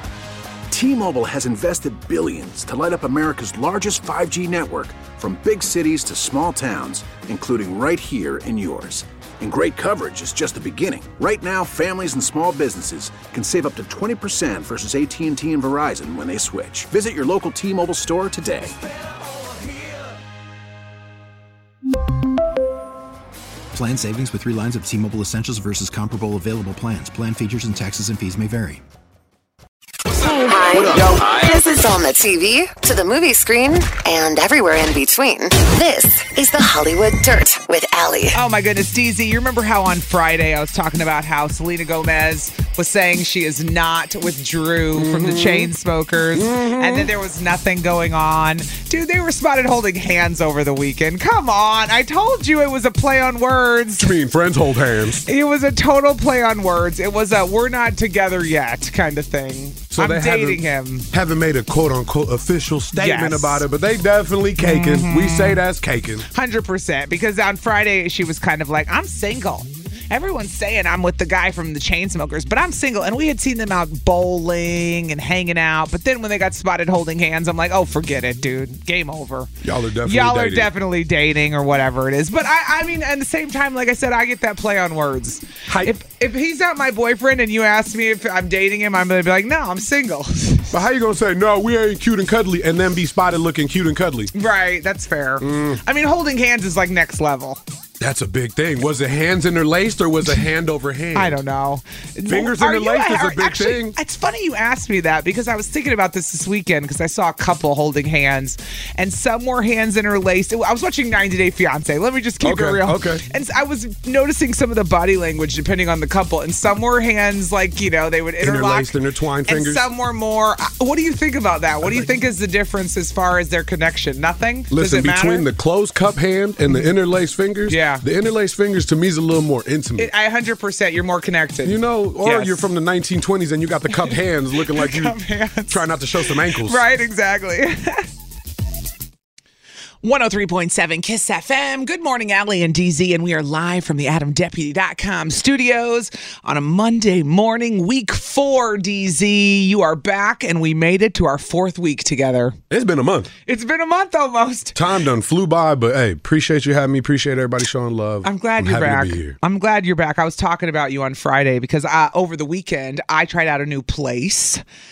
T Mobile has invested billions to light up America's largest 5G network from big cities to small towns, including right here in yours. And great coverage is just the beginning. Right now, families and small businesses can save up to 20% versus AT&T and Verizon when they switch. Visit your local T-Mobile store today. Plan savings with three lines of T Mobile Essentials versus comparable available plans. Plan features and taxes and fees may vary. Hi. This is on the TV, to the movie screen, and everywhere in between. This is the Hollywood Dirt with Allie. Oh my goodness, DZ, you remember how on Friday I was talking about how Selena Gomez was saying she is not with Drew from Mm-hmm. the chain smokers and then there was nothing going on. Dude, they were spotted holding hands over the weekend. Come on. I told you it was a play on words. I mean, friends hold hands. It was a total play on words. It was a we're not together yet kind of thing. So I'm they haven't- dating him. Haven't made a quote unquote official statement Yes. Mm-hmm. about it, but they definitely caking. We say that's caking. Hundred percent. Because on Friday she was kind of like, I'm single. Everyone's saying I'm with the guy from the Chainsmokers, but I'm single. And we had seen them out bowling and hanging out, but then when they got spotted holding hands, I'm like, oh, forget it, dude. Game over. Y'all are definitely Y'all are dating. definitely dating or whatever it is. But I, I mean, at the same time, like I said, I get that play on words. Hype. If if he's not my boyfriend and you ask me if I'm dating him, I'm gonna be like, no, I'm single. But how you gonna say no? We ain't cute and cuddly, and then be spotted looking cute and cuddly? right? That's fair. Mm. I mean, holding hands is like next level. That's a big thing. Was it hands interlaced or was it hand over hand? I don't know. Fingers in Are the you- lake is a are- big actually, thing. It's funny you asked me that because I was thinking about this this weekend because I saw a couple holding hands and some were hands interlaced. I was watching 90 Day Fiance. Let me just keep it Okay, real. okay. And I was noticing some of the body language depending on the couple, and some were hands like you know they would interlock, Interlaced, intertwined and fingers. some were more. I- What do you think about that? What do you think is the difference as far as their connection? Nothing. Listen, Does it matter? between the closed cup hand and the interlaced fingers, Yeah. the interlaced fingers to me is a little more intimate. It- I 100%. You're more connected. you know, or Yes. you're from the 1920s and you got the cup hands looking like you Cup hands. trying not to show some ankles. Right, exactly. 103.7 Kiss FM. Good morning, Allie and DZ, and we are live from the AdamDeputy.com studios on a Monday morning, week four, DZ. You are back, and we made it to our fourth week together. It's been a month. It's been a month almost. Time done flew by, but hey, appreciate you having me. Appreciate everybody showing love. I'm glad you're happy back. To be here. I'm glad you're back. I was talking about you on Friday because I, over the weekend I tried out a new place.